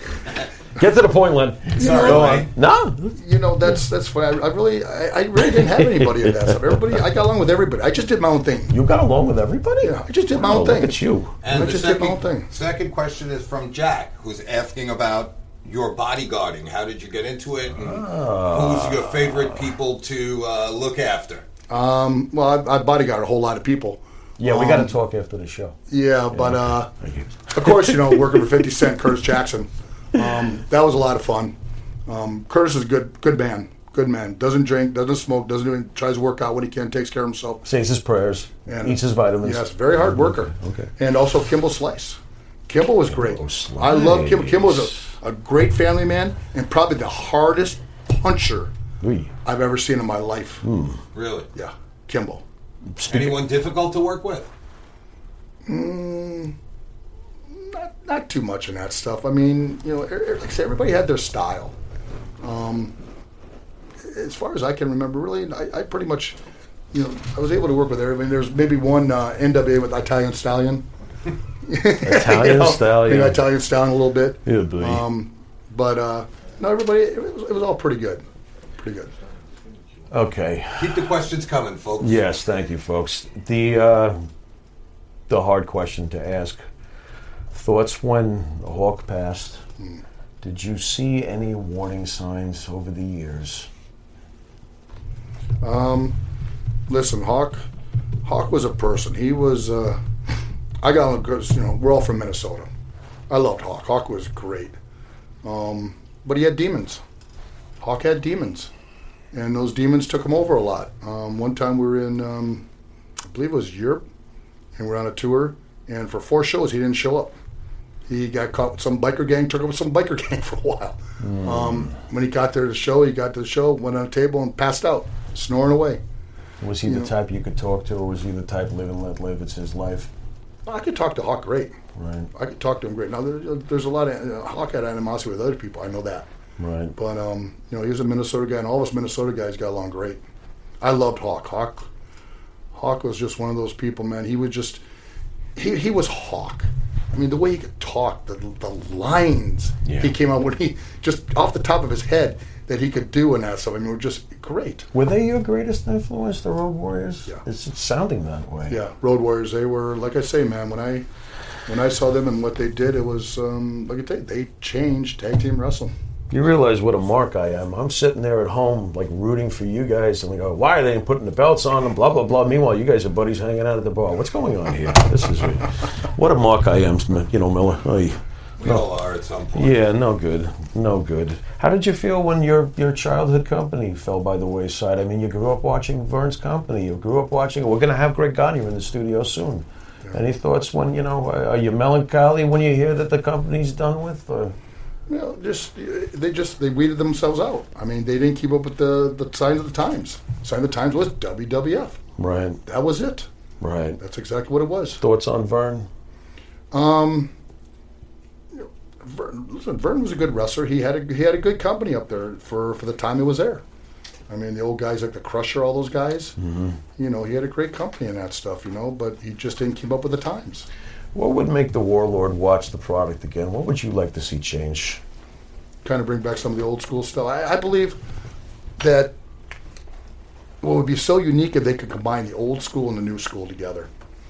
Get to the point, Len. Sorry, Go on. No. You know, that's that's why I, I really I, I really didn't have anybody of that stuff. Everybody, I got along with everybody. I just did my own thing. You got along with everybody. Yeah, I just did my Wow, own thing. Look at you. And I the just did my own second, thing. second question is from Jack, who's asking about your bodyguarding. How did you get into it? And Ah. who's your favorite people to uh, look after? Um, well, I, I bodyguard a whole lot of people. Yeah, we Um, got to talk after the show. Yeah, but uh, of course, you know, working for Fifty Cent, Curtis Jackson, um, that was a lot of fun. Um, Curtis is a good good man, good man. Doesn't drink, doesn't smoke, doesn't even Tries to work out when he can, takes care of himself. Says his prayers. And eats his vitamins. Yes, very hard worker. Okay. And also Kimbo Slice. Kimbo was great. Slice. I love Kimbo. Kimbo was a, a great family man and probably the hardest puncher Ooh. I've ever seen in my life. Hmm. Really? Yeah, Kimbo. Anyone difficult to work with? Not, not too much in that stuff. I mean, you know, er- er- like I said, everybody had their style. Um, as far as I can remember, really, I, I pretty much, you know, I was able to work with everybody. There's maybe one uh, NWA with Italian Stallion. Italian You know, Stallion. maybe Italian Stallion a little bit. Yeah. Um, but uh, no, everybody, it was, it was all pretty good. Pretty good. Okay. Keep the questions coming, folks. Yes, thank you, folks. The uh, the hard question to ask: Thoughts when Hawk passed? Did you see any warning signs over the years? Um, listen, Hawk, Hawk was a person. He was. Uh, I got him because you know we're all from Minnesota. I loved Hawk. Hawk was great, um, but he had demons. Hawk had demons, and those demons took him over a lot. Um, one time we were in, um, I believe it was Europe, and we we're on a tour, and for four shows he didn't show up. He got caught with some biker gang, took over some biker gang for a while. Um, when he got there to the show, he got to the show, went on a table, and passed out, snoring away. Was he the type you could talk to, or was he the type live and let live? It's his life, I could talk to Hawk great. right? I could talk to him great. Now there, there's a lot of uh, Hawk had animosity with other people. I know that, Right. but um, you know he was a Minnesota guy, and all of us Minnesota guys got along great. I loved Hawk. Hawk, Hawk was just one of those people, man. He would just he he was Hawk. I mean, the way he could talk, the the lines Yeah. he came out with, he just off the top of his head that he could do and that stuff. I mean, were just great. Were they your greatest influence, the Road Warriors? Yeah. It's, it's sounding that way. Yeah, Road Warriors. They were like I say, man. When I when I saw them and what they did, it was um, like I tell you, they changed tag team wrestling. You realize what a mark I am. I'm sitting there at home, like rooting for you guys, and we go, "Why are they putting the belts on them?" Blah blah blah. Meanwhile, you guys are buddies hanging out at the bar. What's going on here? This is what a mark I am, you know, Miller. We all are at some point. Yeah, no good, no good. How did you feel when your your childhood company fell by the wayside? I mean, you grew up watching Verne's company. You grew up watching. We're going to have Greg Gagne in the studio soon. Any thoughts when you know? Are you melancholy when you hear that the company's done with? Or? You know, just they just they weeded themselves out. I mean, they didn't keep up with the the signs of the times. Sign of the times was WWF. Right, That was it. right. That's exactly what it was. Thoughts on Verne? Verne, listen, Verne was a good wrestler. He had a he had a good company up there for for the time he was there. I mean, the old guys like the Crusher, all those guys. Mm-hmm. You know, he had a great company and that stuff. You know, but he just didn't keep up with the times. What would make the Warlord watch the product again? What would you like to see change? kind of bring back some of the old school stuff. I, I believe that what would be so unique if they could combine the old school and the new school together.